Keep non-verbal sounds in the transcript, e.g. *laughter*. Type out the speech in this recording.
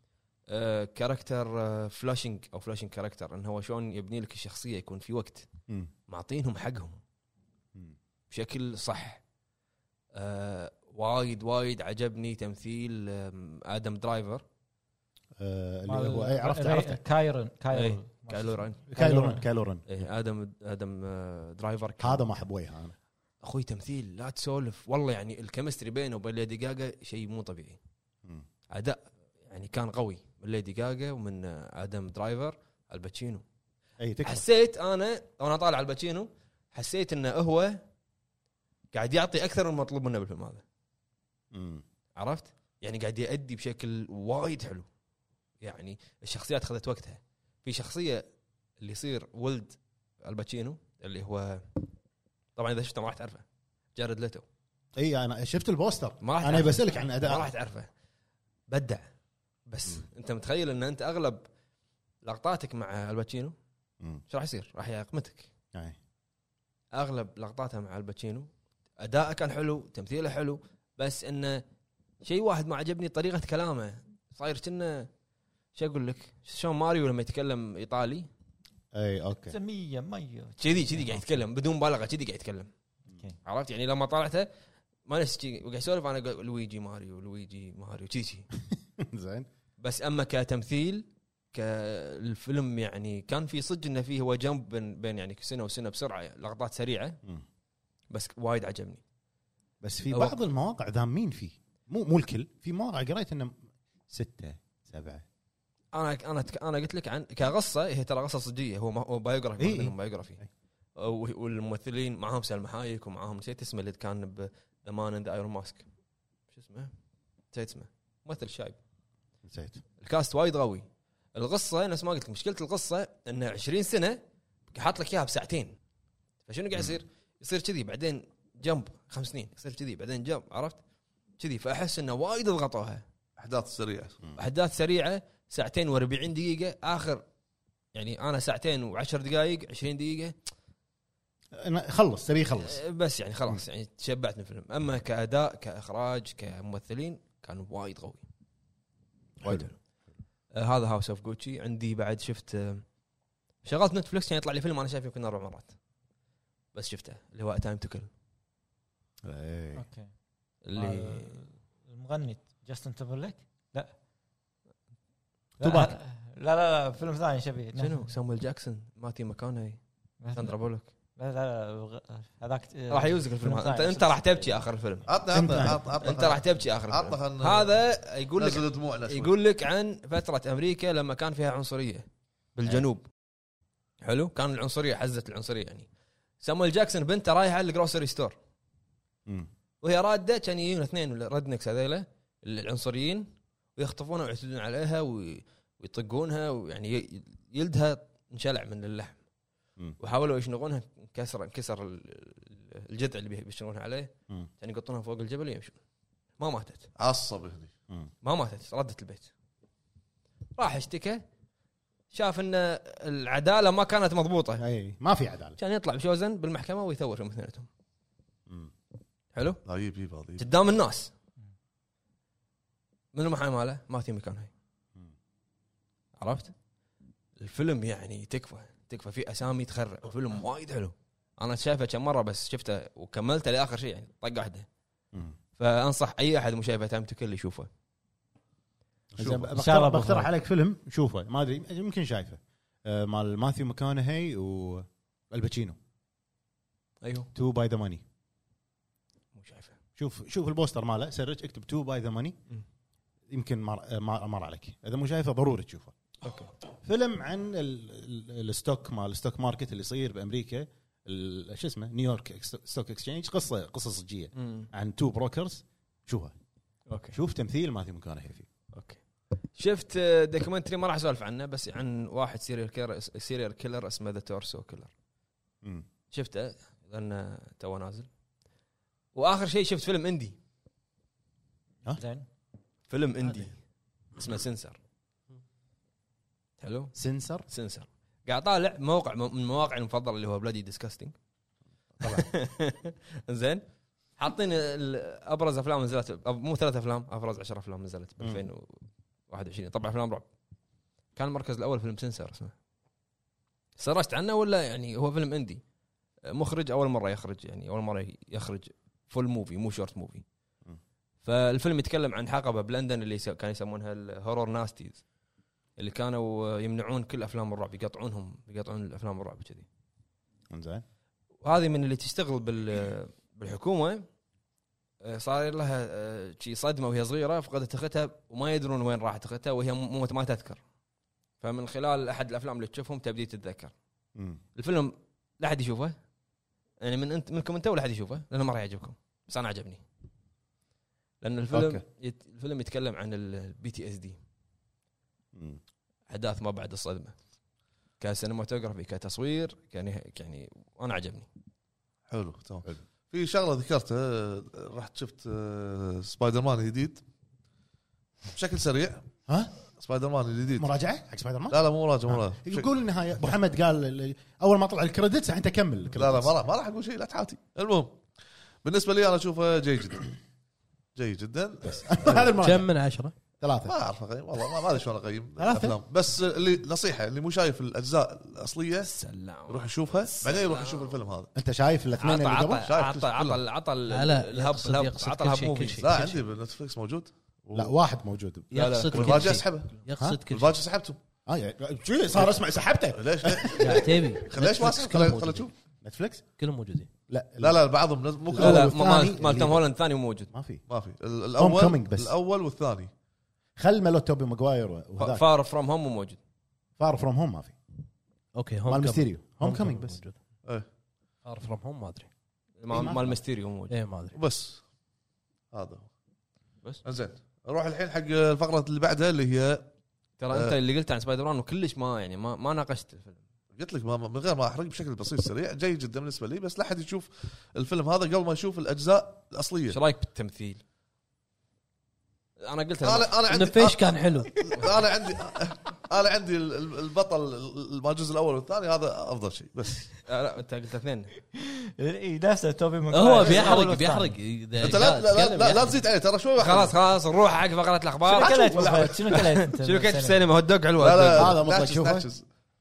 آه، كاركتر فلاشنج او فلاشنج كاركتر انه هو شلون يبني لك الشخصيه يكون في وقت مم. معطينهم حقهم مم. بشكل صح آه، وايد وايد عجبني تمثيل آم، ادم درايفر آه، اللي هو اي عرفت ري- عرفت كايرن كايرن إيه، كايلو ران كايلورن كايلورن إيه، ادم ادم آه، درايفر كان- هذا ما احب وجهه انا اخوي تمثيل لا تسولف والله يعني الكيمستري بينه وبين ليدي جاجا شيء مو طبيعي مم. اداء يعني كان قوي من ليدي جاجا ومن آه، ادم درايفر الباتشينو اي إيه، تكفى حسيت انا وانا طالع الباتشينو حسيت انه هو قاعد يعطي اكثر من مطلوب منه بالفيلم هذا مم. عرفت؟ يعني قاعد يأدي بشكل وايد حلو يعني الشخصيات خذت وقتها في شخصيه اللي يصير ولد الباتشينو اللي هو طبعا اذا شفته ما راح تعرفه جارد ليتو اي انا إيه، شفت البوستر ما راح انا تعرفه. بسالك عن ما راح اداء تعرفه بدع بس مم. انت متخيل ان انت اغلب لقطاتك مع الباتشينو مم. شو راح يصير؟ راح يقمتك أي. اغلب لقطاته مع الباتشينو اداءه كان حلو تمثيله حلو بس انه شيء واحد ما عجبني طريقه كلامه صاير كنا شو اقول لك شلون ماريو لما يتكلم ايطالي اي اوكي سمية مية كذي كذي قاعد يتكلم بدون مبالغه كذي قاعد يتكلم أوكي. عرفت يعني لما طلعته ما نفس كذي وقاعد يسولف انا اقول لويجي ماريو لويجي ماريو كذي كذي *laughs* زين بس اما كتمثيل كالفيلم يعني كان في صدق انه فيه هو جنب بين بين يعني سنه وسنه بسرعه لقطات سريعه مم. بس وايد عجبني بس في أو- بعض المواقع ذامين فيه مو مو الكل في مواقع قريت انه ستة سبعة انا انا انا قلت لك عن كقصه هي ترى قصه صجيه هو ما- هو بايوغرافي إي إيه إي. بايوغرافي إي. و- والممثلين معاهم سلمى حايك ومعاهم نسيت اسمه اللي كان ب ذا مان اند ايرون ماسك شو اسمه؟ نسيت اسمه ممثل شايب نسيت الكاست وايد قوي القصه نفس ما قلت لك مشكله القصه انه 20 سنه حاط لك اياها بساعتين فشنو قاعد يصير؟ يصير كذي بعدين جنب خمس سنين يصير كذي بعدين جنب عرفت؟ كذي فاحس انه وايد ضغطوها احداث سريعه احداث سريعه ساعتين و40 دقيقه اخر يعني انا ساعتين وعشر دقائق 20 دقيقه أنا خلص تبي يخلص أه، بس يعني خلاص يعني تشبعت من الفيلم اما كاداء كاخراج كممثلين كان وايد قوي وايد حلو. حلو آه هذا هاوس اوف جوتشي عندي بعد شفت آه شغلت نتفلكس كان يطلع لي فيلم انا شايفه يمكن اربع مرات بس شفته اللي هو تايم تو كل إيه. اوكي اللي آه، المغني جاستن تمبرليك لا توباك. لا لا لا فيلم ثاني شبيه شنو سامويل جاكسون ماتي ماكونهي ساندرا لا بولوك لا لا هذاك راح يوزك الفيلم هذا انت ثاني. انت راح تبكي اخر الفيلم عطنا أنت- عطنا عطنا عطنا انت راح تبكي اخر الفيلم عطنا خلنا- هذا يقول لك نزل دموعنا شوي. يقول لك عن فتره امريكا لما كان فيها عنصريه بالجنوب حلو كان العنصريه حزت العنصريه يعني سامويل جاكسون بنته رايحه الجروسري ستور مم. وهي راده كان يجون اثنين من الردنكس هذيلا العنصريين ويخطفونها ويعتدون عليها وي- ويطقونها ويعني ي- يلدها انشلع من اللحم مم. وحاولوا يشنغونها انكسر انكسر ال- ال- الجذع اللي بي- بيشنغونها عليه مم. كان يقطونها فوق الجبل ويمشون ما ماتت عصب هني مم. ما ماتت ردت البيت راح اشتكى شاف ان العداله ما كانت مضبوطه اي إيه، ما في عداله كان يطلع بشوزن بالمحكمه ويثور يوم اثنيناتهم مم. حلو لا يجيب يجيب هذا يجيب. قدام الناس من المحامي ماله ماتي مكانها مم. عرفت الفيلم يعني تكفى تكفى في اسامي تخرع الفيلم وايد حلو انا شايفه كم مره بس شفته وكملته لاخر شيء يعني طقه واحده مم. فانصح اي احد مو شايفه تايم تو كل يشوفه زين، إن شاء الله بقترح بقترح بخير. عليك فيلم شوفه ما ادري يمكن شايفه آه، مال ماثيو ماكونهي والباتشينو ايوه تو باي ذا ماني مو شايفه شوف شوف البوستر ماله سيرش اكتب تو باي ذا ماني مم. يمكن مر مر مر عليك اذا مو شايفه ضروري تشوفه اوكي فيلم عن ال- ال- الستوك مال الستوك ماركت اللي يصير بامريكا ال- شو اسمه نيويورك إكس- ستوك اكسشينج قصه قصه صجيه مم. عن تو بروكرز شوفها اوكي شوف تمثيل ما في مكانه هي فيه اوكي شفت آه، دوكيومنتري ما راح اسولف عنه بس عن واحد سيريال كيلر سيريال كيلر اسمه ذا تورسو كيلر مم. شفته لانه تو نازل واخر شيء شفت فيلم اندي زين فيلم اندي اسمه سنسر حلو سنسر سنسر قاعد طالع موقع من مواقعي المفضله اللي هو بلادي ديسكاستنج *laughs* طبعا زين حاطين ال- ابرز افلام نزلت أب- مو ثلاث افلام ابرز 10 افلام نزلت ب مم. 2021 طبعا افلام رعب كان المركز الاول فيلم سنسر اسمه سرشت عنه ولا يعني هو فيلم اندي مخرج اول مره يخرج يعني اول مره يخرج فول موفي مو شورت موفي مم. فالفيلم يتكلم عن حقبه بلندن اللي يس- كانوا يسمونها الهورور ناستيز اللي كانوا يمنعون كل افلام الرعب يقطعونهم يقطعون الافلام الرعب كذي زين وهذه من اللي تشتغل بال بالحكومه آه، صار لها آه، شي صدمه وهي صغيره فقدت اختها وما يدرون وين راحت اختها وهي مو ما تذكر فمن خلال احد الافلام اللي تشوفهم تبدي تتذكر مم. الفيلم لا احد يشوفه يعني من انت منكم انت ولا احد يشوفه لانه ما راح يعجبكم بس انا عجبني لان الفيلم أوكي. يت... الفيلم يتكلم عن البي تي اس دي مم. احداث ما بعد الصدمه كسينماتوجرافي كتصوير كان يعني انا عجبني حلو تمام حلو. في شغله ذكرتها آه، رحت شفت آه، سبايدر مان الجديد بشكل سريع ها سبايدر مان الجديد مراجعه حق سبايدر مان لا لا مو مراجع مو مراجع بشكل- يقول النهايه ابو حمد قال ال- اول ما طلع الكريدتس انت كمل لا لا الكريدتس. ما راح ما راح اقول شيء لا تحاتي المهم بالنسبه لي انا اشوفه جيد جدا جيد جدا *laughs* هذا طيب. كم المراجعه من عشره؟ ما ثلاثه اعرف اقيم والله ما- ما ادري شلون اقيم ثلاثة. الافلام بس اللي نصيحه اللي مو شايف الاجزاء الاصليه سلام يروح يشوفها بعدين يروح يشوف الفيلم هذا انت شايف الاثنين عطى عطى اللي قبل شايف كل عطى شيء. عطى ال- عطى ال- لا، لا، الهب يقصد- الهب يقصد عطى كل الهب شيء، كل موفي شيء. لا عندي بالنتفلكس موجود و- لا واحد موجود لا، لا. يقصد كل والراجع شيء اسحبه يقصد كل شيء الراجع سحبته اه يعني- شو صار اسمع سحبته ليش ليش- لا، تبي ليش ما نتفلكس سحبته كلهم خليه خليه موجودين اشوف نتفلكس كلهم موجودين لا لا لا بعضهم نز- مو لا كلهم لا الأول مال والثاني مال توم اللي- هولاند الثاني مو موجود ما في ما في ال- Homecoming الاول بس. الاول والثاني خل ملو توبي ماجواير وهذاك فار فروم هوم مو موجود فار فروم هوم ما في اوكي مال هوم ميستيريو هوم كامينج بس إيه. فار فروم هوم ما ادري مال ما- مال ميستيريو مو موجود ايه ما ادري وبس هذا هو بس زين نروح الحين حق الفقره اللي بعدها اللي هي ترى انت اللي قلت عن سبايدر مان وكلش ما يعني ما ما ناقشت الفيلم قلت لك ما من غير ما احرق بشكل بسيط سريع جيد جدا بالنسبه لي بس لا احد يشوف الفيلم هذا قبل ما يشوف الاجزاء الاصليه ايش رايك بالتمثيل؟ انا قلت انا انا عندي النفيش كان *laughs* حلو انا عندي انا عندي ال- ال- البطل ال- ما الجزء الاول والثاني هذا افضل شيء بس آه، لا انت قلت اثنين إي، نفسه توبي ماجواير. هو الأول بيحرق والثاني. بيحرق إذا انت لا لا لا, يتكلم لا, لا يحرق. تزيد عليه ترى شوي واحد. خلاص خلاص نروح حق فقره شنو الاخبار كلت مفروض؟ شنو كلت *laughs* انت؟ شنو كنت في السينما هوت دوج حلوه لا لا هذا مطلق ناتشز، شوفه. ناتشز،